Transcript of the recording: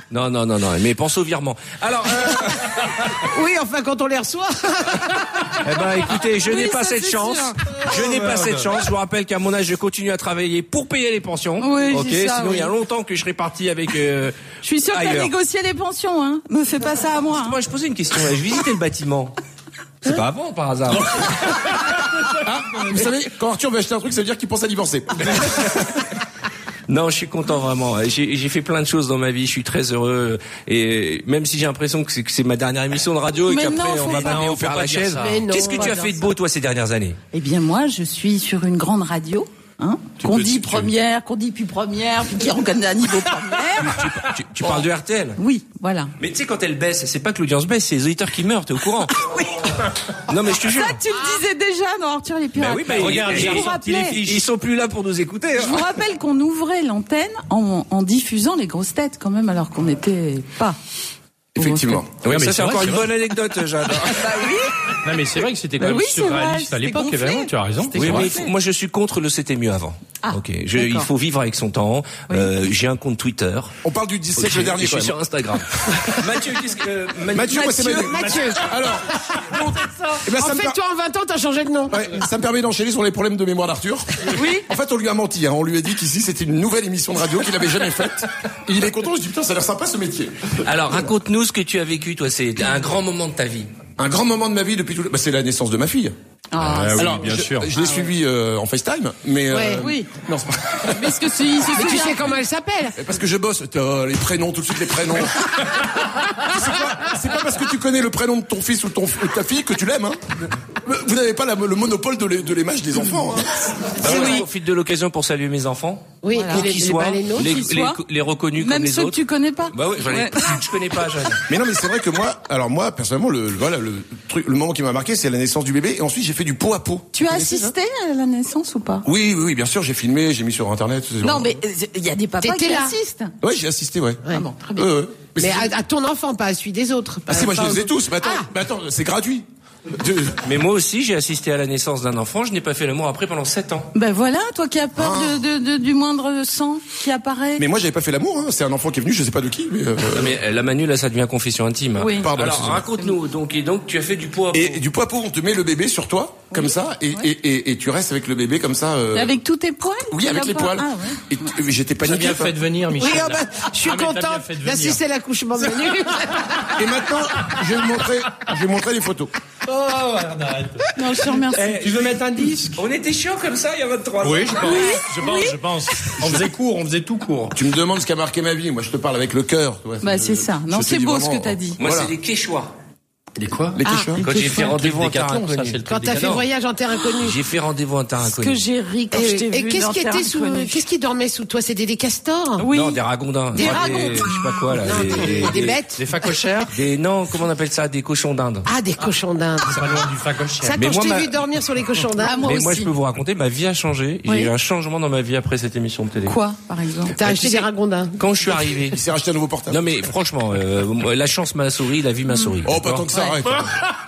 Non, non, non, non. Mais pense au virement. Alors, euh, Oui, enfin, quand on les reçoit. eh ben, écoutez, je Oui, n'ai pas ça, cette c'est chance. sûr. Je n'ai Oh, pas cette chance. Je vous rappelle qu'à mon âge, je continue à travailler pour payer les pensions. Oui, ok. c'est ça, Sinon, oui. il y a longtemps que je serais parti avec. euh, Je suis sûre que t'as ailleurs. négocié les pensions, hein. Me fais pas ça à moi. hein. Moi, je posais une question. Je visitais le bâtiment. C'est pas avant, par hasard. Ah, Vous savez, quand Arthur veut acheter un truc, ça veut dire qu'il pense à divorcer. Non, je suis content vraiment. J'ai j'ai fait plein de choses dans ma vie. Je suis très heureux. Et même si j'ai l'impression que c'est que c'est ma dernière émission de radio et Mais qu'après non, on faut va pas- pas non, faire faut la pas dire chaise. ça. Mais non, Qu'est-ce que faut tu pas as fait de dire beau toi ces dernières années Eh bien, moi, je suis sur une grande radio. Hein, qu'on peux- dit tu- première, qu'on dit puis première, puis qui reconnaît à niveau première. Tu, tu- tu parles de RTL. Oui, voilà. Mais tu sais quand elle baisse, c'est pas que l'audience baisse, c'est les auditeurs qui meurent. T'es au courant Non, mais je te jure. Ça, tu le disais déjà dans Arthur les Bah Pirates. oui, bah, Regarde, ils- j'ai ils- ressorti les rappelais. ils, fiches. sont plus là pour nous écouter. hein. Je vous rappelle qu'on ouvrait l'antenne en, en diffusant les grosses têtes quand même, alors qu'on n'était pas. aux grosses Effectivement. têtes. Oui, Ouais, mais ça c'est c'est vrai, encore c'est une vrai. bonne anecdote, Jeanne. Non, mais c'est vrai que c'était quand Bah même oui, c'est vrai, surréaliste à c'était l'époque, gonflé. évidemment, tu as raison. C'était Oui, c'est mais vrai. il faut- moi je suis contre le c'était mieux avant. Ah, ok. Je- il d'accord. faut vivre avec son temps. Euh, J'ai un compte Twitter. On parle du 10 Je- siècle dernier. Je suis quand même. sur Instagram. Mathieu, qu'est-ce que euh, Manu- Mathieu, moi c'est Mathieu. Mathieu. Alors, bon, eh ben, ça, En me fait, per- toi, en 20 ans, t'as changé de nom. ouais, ça me permet d'enchaîner sur les problèmes de mémoire d'Arthur. Oui. En fait, on lui a menti. hein. On lui a dit qu'ici c'était une nouvelle émission de radio qu'il n'avait jamais faite. Et il est content. Je dis putain, ça a l'air sympa ce métier. Alors raconte-nous ce que tu as vécu, toi. C'est un grand moment de ta vie. Un grand moment de ma vie depuis tout. le- Bah, c'est la naissance de ma fille. Ah, Ah oui, Alors, bien je, sûr. je l'ai suivi euh, en FaceTime, mais euh, Ouais. Oui. non, c'est pas... mais ce que c'est- il se Mais tu souvient- sais comment elle s'appelle. parce que je bosse. T'as euh, les prénoms tout de suite les prénoms. c'est pas, c'est pas parce que tu connais le prénom de ton fils ou, ton, ou de ta fille que tu l'aimes. Hein. Vous n'avez pas la- le monopole de l'é- de l'image des enfants. hein. Ah Alors, Je profite de l'occasion pour saluer mes enfants. Oui, Pour il est- qu'ils il est soient pas les nôtres. les, Qu'ils les- soient. les reconnus Même comme les ceux que autres. tu connais pas. Bah oui, j'en ai- Ouais. je connais pas, Jeanne. Mais non, mais c'est vrai que moi, alors moi personnellement, le, le- voilà, le truc, le moment qui m'a marqué, c'est la naissance du bébé. Et ensuite, j'ai fait du pot à pot. Tu as connaissez ça assisté à la naissance ou pas Oui, oui, oui, bien sûr, j'ai filmé, j'ai mis sur internet. ce genre. Non, mais euh, il y a des papas T'étais qui là. assistent. Ouais, j'ai assisté, ouais. Ah bon, très bien. Ouais, ouais. Mais Mais c'est- à, à ton enfant, pas à celui des autres. Ah si, moi je Pas les ai aux- tous. Mais attends, Ah. mais attends, c'est gratuit. De- Mais moi aussi, j'ai assisté à la naissance d'un enfant. Je n'ai pas fait l'amour après pendant 7 ans. Ben voilà, toi qui as peur de, de- de- du moindre sang qui apparaît. Mais moi, j'avais pas fait l'amour. Hein. C'est un enfant qui est venu, je sais pas de qui. Mais, euh, Non, mais euh, la Manu, là, ça devient confession intime. hein. Oui. Pardon, Alors, excusez-moi. raconte-nous. Donc, et donc, tu as fait du poids. Et, et du pot à pot, on te met le bébé sur toi, comme ça, et, et, et, et tu restes avec le bébé comme ça. euh, Avec tous tes poils Oui, avec Il y les a pas- poils. Ah, ouais. Et t- euh, j'étais T'as paniqué. bien enfin. fait de venir, Oui, Michel. ah bah, je suis Bah, Ah, mais t'as bien contente fait de venir. d'assister à l'accouchement de Manu. Et maintenant, je vais vous montrer, je vais vous montrer les photos. Non, je te remercie. Eh, Eh, tu veux mettre un disque On était chiant comme ça il y a 23 ans. Oui, je pense. je pense, je pense. On faisait court, on faisait tout court. Tu me demandes ce qui a marqué ma vie. Moi, je te parle avec le cœur. tu vois. Bah, Je- c'est ça. Non, je te c'est dis beau vraiment, ce que t'as dit. Moi, Voilà. c'est les Quechua. Les quoi Ah, Ah, Les quicheurs. Quand j'ai fait rendez-vous en terre ça, inconnue. c'est le truc Quand des t'as fait canards. voyage en terre inconnue. J'ai fait rendez-vous en terre Ce que inconnue. j'ai ri quand je Et, t'ai et vu qu'est-ce dans qui était Terre sous, Inconnue. qu'est-ce qui dormait sous toi C'était des castors. Oui. Non, des ragondins. Des Non, ragondins. Je sais pas quoi, là. Non, des, des, des- bêtes. Les facochères des- non, comment on appelle ça Des cochons d'Inde. Ah, des cochons d'Inde. C'est pas loin du facochère. Ça, Mais quand je moi, t'ai ma- vu dormir sur les cochons d'Inde. Ah, moi Mais aussi. moi, je peux vous raconter, ma vie a changé. Il y a Oui. eu un changement dans ma vie après cette émission de télé. Quoi, par exemple T'as Bah, acheté tu sais- des ragondins. Quand je suis arrivé. Hein Il s'est racheté un nouveau portable. Non mais franchement, euh, moi, la chance m'a souri, la vie m'a souri. Oh, pas d'accord tant que ça, arrête. Arrête,